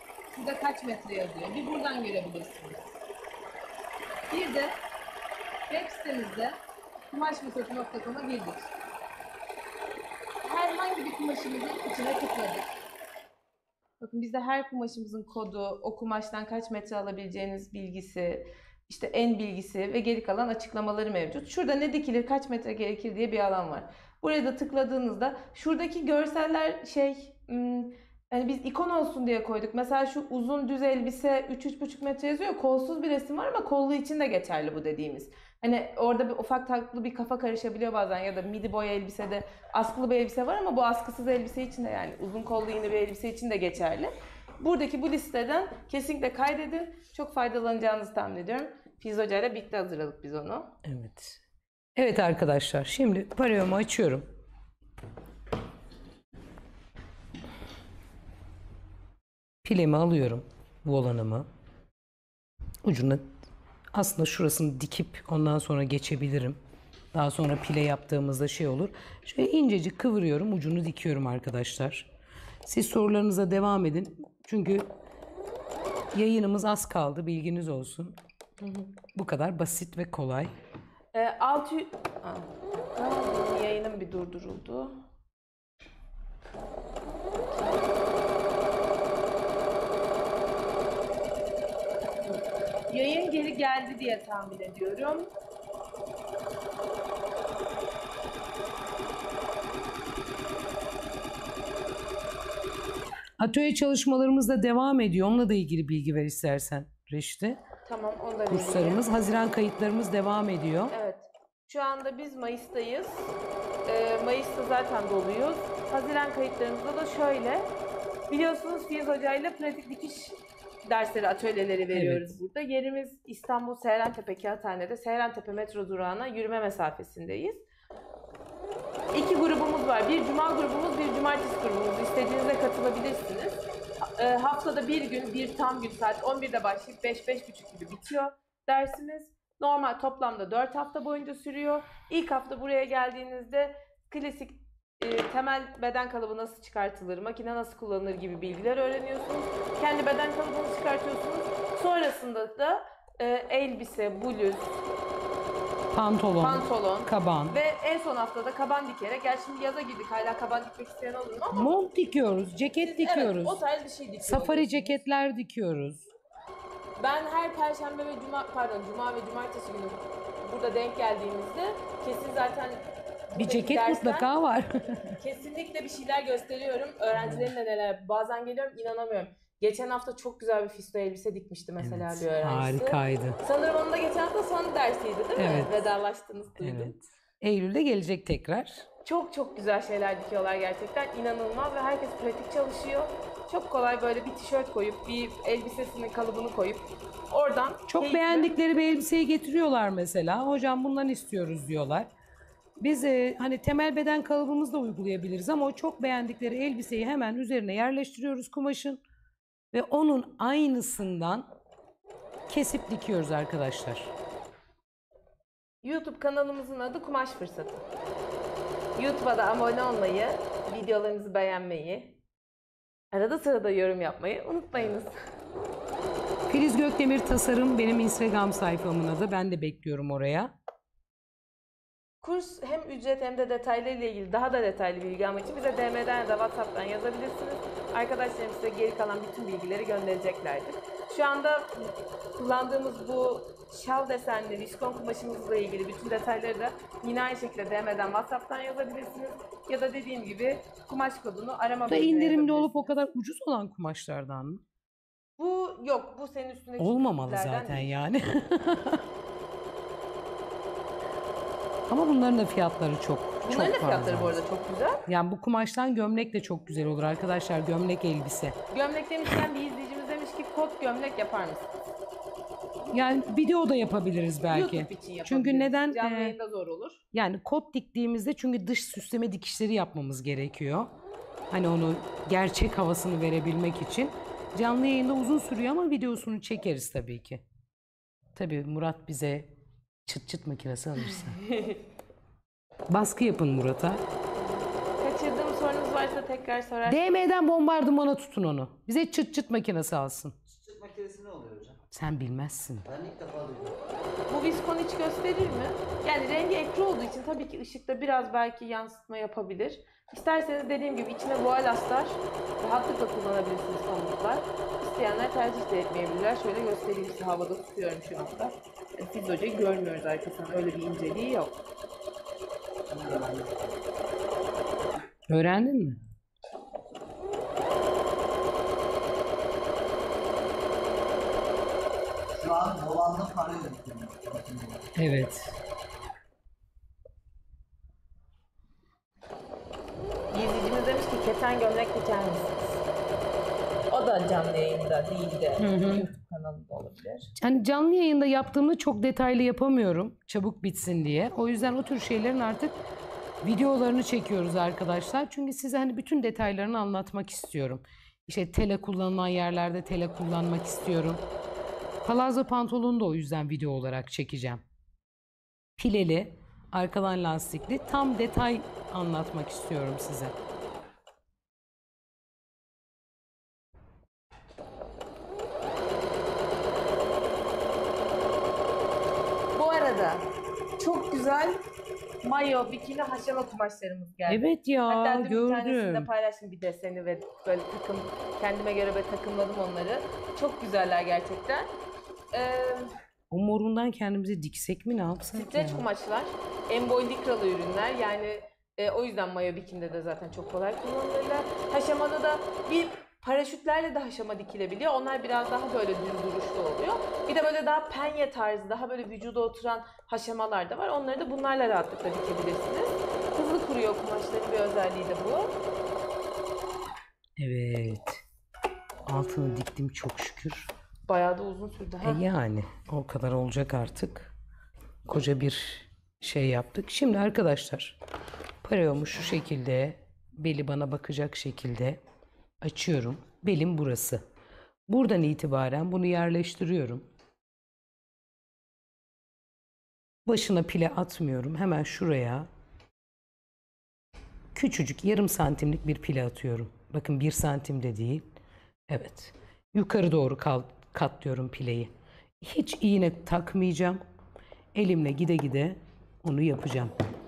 şurada kaç metre yazıyor. Bir buradan görebilirsiniz. Bir de web sitemizde kumaşmesatı.com'a girdik. Herhangi bir kumaşımızın içine tıkladık. Bakın bizde her kumaşımızın kodu, o kumaştan kaç metre alabileceğiniz bilgisi, işte en bilgisi ve geri kalan açıklamaları mevcut. Şurada ne dikilir, kaç metre gerekir diye bir alan var. Buraya da tıkladığınızda şuradaki görseller şey, hmm, yani biz ikon olsun diye koyduk. Mesela şu uzun düz elbise 3-3,5 metre yazıyor. Kolsuz bir resim var ama kollu için de geçerli bu dediğimiz. Hani orada bir ufak tatlı bir kafa karışabiliyor bazen ya da midi boy elbisede askılı bir elbise var ama bu askısız elbise için de yani uzun kollu yine bir elbise için de geçerli. Buradaki bu listeden kesinlikle kaydedin. Çok faydalanacağınızı tahmin ediyorum. Fiz Hoca ile birlikte hazırladık biz onu. Evet. Evet arkadaşlar, şimdi paryomu açıyorum. Pilemi alıyorum, volanımı. Ucuna aslında şurasını dikip ondan sonra geçebilirim. Daha sonra pile yaptığımızda şey olur. Şöyle incecik kıvırıyorum, ucunu dikiyorum arkadaşlar. Siz sorularınıza devam edin. Çünkü yayınımız az kaldı, bilginiz olsun. Bu kadar basit ve kolay. Ee, 600... Aa, aa, yayınım bir durduruldu. Yayın geri geldi diye tahmin ediyorum. Atölye çalışmalarımız da devam ediyor. Onunla da ilgili bilgi ver istersen Reşti. Tamam onu da vereyim. Kurslarımız, Haziran kayıtlarımız devam ediyor. Evet. Şu anda biz Mayıs'tayız. Ee, Mayıs'ta zaten doluyuz. Haziran kayıtlarımızda da şöyle. Biliyorsunuz Fiyiz Hoca ile pratik dikiş dersleri, atölyeleri veriyoruz burada. Yerimiz İstanbul Seyrantepe Kağıthane'de. Seyrantepe metro durağına yürüme mesafesindeyiz. İki grubumuz var. Bir cuma grubumuz, bir cumartesi grubumuz. İstediğinizde katılabilirsiniz. E, haftada bir gün, bir tam gün saat 11'de başlayıp 5-5.30 gibi bitiyor dersimiz. Normal toplamda 4 hafta boyunca sürüyor. İlk hafta buraya geldiğinizde klasik temel beden kalıbı nasıl çıkartılır, makine nasıl kullanılır gibi bilgiler öğreniyorsunuz. Kendi beden kalıbını çıkartıyorsunuz. Sonrasında da e, elbise, bluz, Pantolon, pantolon kaban, ve en son haftada kaban dikerek, gerçi şimdi yaza girdik hala kaban dikmek isteyen olur mu ama mont dikiyoruz, ceket dikiyoruz. Evet, o tarz bir şey dikiyoruz. Safari ceketler dikiyoruz. Ben her perşembe ve cuma pardon cuma ve cumartesi günü burada denk geldiğimizde kesin zaten Bir ceket dersten mutlaka var. Kesinlikle bir şeyler gösteriyorum. Öğrencilerin de neler bazen geliyorum inanamıyorum. Geçen hafta çok güzel bir fisto elbise dikmişti mesela Evet, bir öğrencisi. Harikaydı. Sanırım onun da geçen hafta son dersiydi değil mi? Evet. Vedalaştınız duydum. Evet. Eylül'de gelecek tekrar. Çok çok güzel şeyler dikiyorlar gerçekten. inanılmaz ve herkes pratik çalışıyor. Çok kolay böyle bir tişört koyup bir elbisesinin kalıbını koyup oradan Çok keyifle- beğendikleri bir elbiseyi getiriyorlar mesela. Hocam bundan istiyoruz diyorlar. Biz e, hani temel beden kalıbımızı da uygulayabiliriz ama o çok beğendikleri elbiseyi hemen üzerine yerleştiriyoruz kumaşın ve onun aynısından kesip dikiyoruz arkadaşlar. YouTube kanalımızın adı Kumaş Fırsatı. YouTube'a da abone olmayı, videolarımızı beğenmeyi, arada sırada yorum yapmayı unutmayınız. Filiz Gökdemir Tasarım benim Instagram sayfamın adı. Ben de bekliyorum oraya. Kurs hem ücret hem de detaylarıyla ilgili daha da detaylı bilgi almak için bize DM'den ya da WhatsApp'tan yazabilirsiniz. Arkadaşlarım size geri kalan bütün bilgileri göndereceklerdir. Şu anda kullandığımız bu şal desenli viskon kumaşımızla ilgili bütün detayları da yine aynı şekilde DM'den WhatsApp'tan yazabilirsiniz. Ya da dediğim gibi kumaş kodunu arama Da bölümüne indirimli olup o kadar ucuz olan kumaşlardan mı? Bu yok bu senin üstündeki Olmamalı zaten değil. yani. Ama bunların da fiyatları çok Bunların da çok fiyatları fazla. bu arada çok güzel. Yani bu kumaştan gömlek de çok güzel olur arkadaşlar. Gömlek elbise. Gömlek demişken bir izleyicimiz demiş ki kot gömlek yapar mısın? Yani video da yapabiliriz belki. YouTube için yapabiliriz. Çünkü neden, Canlı e, yayında zor olur. Yani kot diktiğimizde çünkü dış süsleme dikişleri yapmamız gerekiyor. Hani onu gerçek havasını verebilmek için. Canlı yayında uzun sürüyor ama videosunu çekeriz tabii ki. Tabii Murat bize çıt çıt makinesi alırsa. Baskı yapın Murat'a. Kaçırdığım sorunuz varsa tekrar sorar. DM'den bombardımana tutun onu. Bize çıt çıt makinesi alsın. Çıt makinesi? Sen bilmezsin. Ben ilk defa duydum. Bu viskon hiç gösterir mi? Yani rengi ekru olduğu için tabii ki ışıkta biraz belki yansıtma yapabilir. İsterseniz dediğim gibi içine voal astar. Rahatlıkla kullanabilirsiniz pamuklar. İsteyenler tercih de etmeyebilirler. Şöyle göstereyim size havada tutuyorum şu anda. Yani Biz hocayı görmüyoruz arkasından. Öyle bir inceliği yok. Öğrendin mi? Şu an volanlı para yönetiyorum. Evet. İzleyicimiz demiş ki keten gömlek diker misiniz? O da canlı yayında değil de YouTube kanalında olabilir. Yani canlı yayında yaptığımda çok detaylı yapamıyorum. Çabuk bitsin diye. O yüzden o tür şeylerin artık videolarını çekiyoruz arkadaşlar. Çünkü size hani bütün detaylarını anlatmak istiyorum. İşte tele kullanılan yerlerde tele kullanmak istiyorum. Palazzo pantolonu da o yüzden video olarak çekeceğim. Pileli, arkadan lastikli tam detay anlatmak istiyorum size. Bu arada çok güzel mayo, bikini haşlama kumaşlarımız geldi. Evet ya Hatta dün bir tanesinde gördüm. paylaştım bir deseni ve böyle takım kendime göre böyle takımladım onları. Çok güzeller gerçekten. Ee, O morundan kendimize diksek mi ne yapsak streç ya? kumaşlar, embol likralı ürünler yani e, o yüzden mayo bikinde de zaten çok kolay kullanılırlar. Haşamada da bir paraşütlerle de haşama dikilebiliyor. Onlar biraz daha böyle düz duruşlu oluyor. Bir de böyle daha penye tarzı, daha böyle vücuda oturan haşamalar da var. Onları da bunlarla rahatlıkla dikebilirsiniz. Hızlı kuruyor kumaşların bir özelliği de bu. Evet. Altını diktim çok şükür. Bayağı da uzun sürdü. Ha? E yani o kadar olacak artık. Koca bir şey yaptık. Şimdi arkadaşlar pareomu şu şekilde beli bana bakacak şekilde açıyorum. Belim burası. Buradan itibaren bunu yerleştiriyorum. Başına pile atmıyorum. Hemen şuraya küçücük yarım santimlik bir pile atıyorum. Bakın bir santim de değil. Evet. Yukarı doğru kal- katlıyorum pileyi. Hiç iğne takmayacağım. Elimle gide gide onu yapacağım.